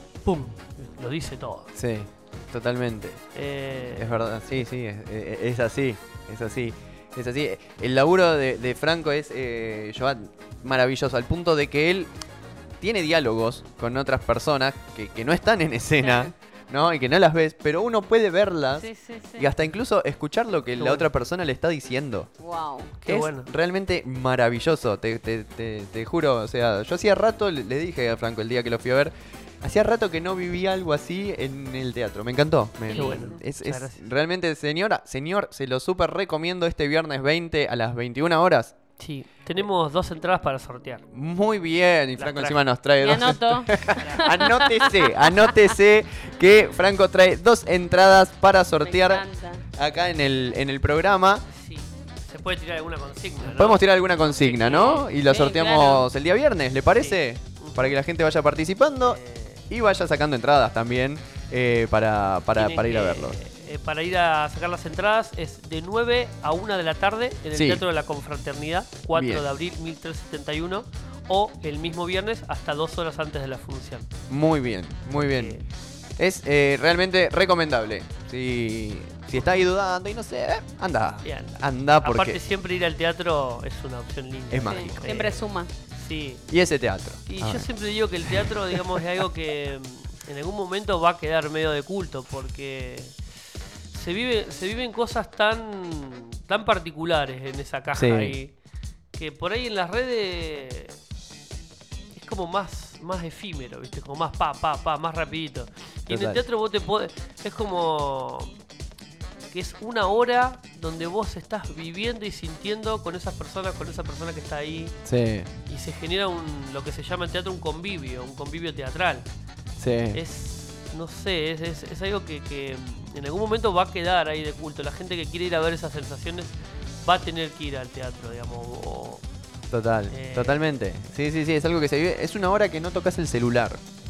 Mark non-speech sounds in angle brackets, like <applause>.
¡pum! Lo dice todo. sí, totalmente. Eh, Es verdad, sí, sí, es, es- es así, es así, es así. El laburo de, de Franco es, eh, Joan, maravilloso, al punto de que él tiene diálogos con otras personas que, que no están en <laughs> escena, ¿no? Y que no las ves, pero uno puede verlas Sí, sí, sí. y hasta incluso escuchar lo que Qué la bueno. otra persona le está diciendo. Wow. Qué es bueno. realmente maravilloso, te, te- te- te juro. O sea, yo hacía rato, le- le dije a Franco el día que lo fui a ver, hacía rato que no vivía algo así en el teatro. Me encantó. me- Qué bueno. es- Muchas es- gracias. realmente, señora, señor, se lo súper recomiendo este viernes 20 a las 21 horas. sí, tenemos dos entradas para sortear. Muy bien, y Las Franco traje. encima nos trae Me dos. anoto. Anótese, anótese que Franco trae dos entradas para sortear Me encanta. acá en el, en el programa. Sí. Se puede tirar alguna consigna. ¿no? Podemos tirar alguna consigna, ¿no? Y la Sí, sorteamos el día viernes, ¿le parece? Ujú. Para que la gente vaya participando Eh, y vaya sacando entradas también eh, para, para, tienen para ir a que, verlo. eh, para ir a sacar las entradas es de 9 a 1 de la tarde en el Sí. Teatro de la Confraternidad, 4 Bien. de abril 1371, o el mismo viernes hasta dos horas antes de la función. Muy bien, muy bien. Eh, Es eh, realmente recomendable. Si, si está ahí dudando y no sé, eh, anda. Bien. Anda Aparte, porque siempre ir al teatro es una opción linda. Ah, es Sí, mágico. Siempre suma. Sí. Y ese teatro. Ah, Y A yo ver. siempre digo que el teatro, digamos, es algo que mm, en algún momento va a quedar medio de culto, porque se vive, se viven cosas tan, tan particulares en esa caja Sí. ahí, que por ahí en las redes es como más, más efímero, viste, como más pa, pa, pa, más rapidito. Y en Total. el teatro vos te podés, es como que es una hora donde vos estás viviendo y sintiendo con esas personas, con esa persona que está ahí Sí, y se genera un, lo que se llama en teatro un convivio, un convivio teatral. sí. Es, no sé, es, es- es algo que, que en algún momento va a quedar ahí de culto. La gente que quiere ir a ver esas sensaciones va a tener que ir al teatro, digamos. o- Total, Eh. totalmente. Sí, sí, sí, es algo que se vive. Es una hora que no tocas el celular.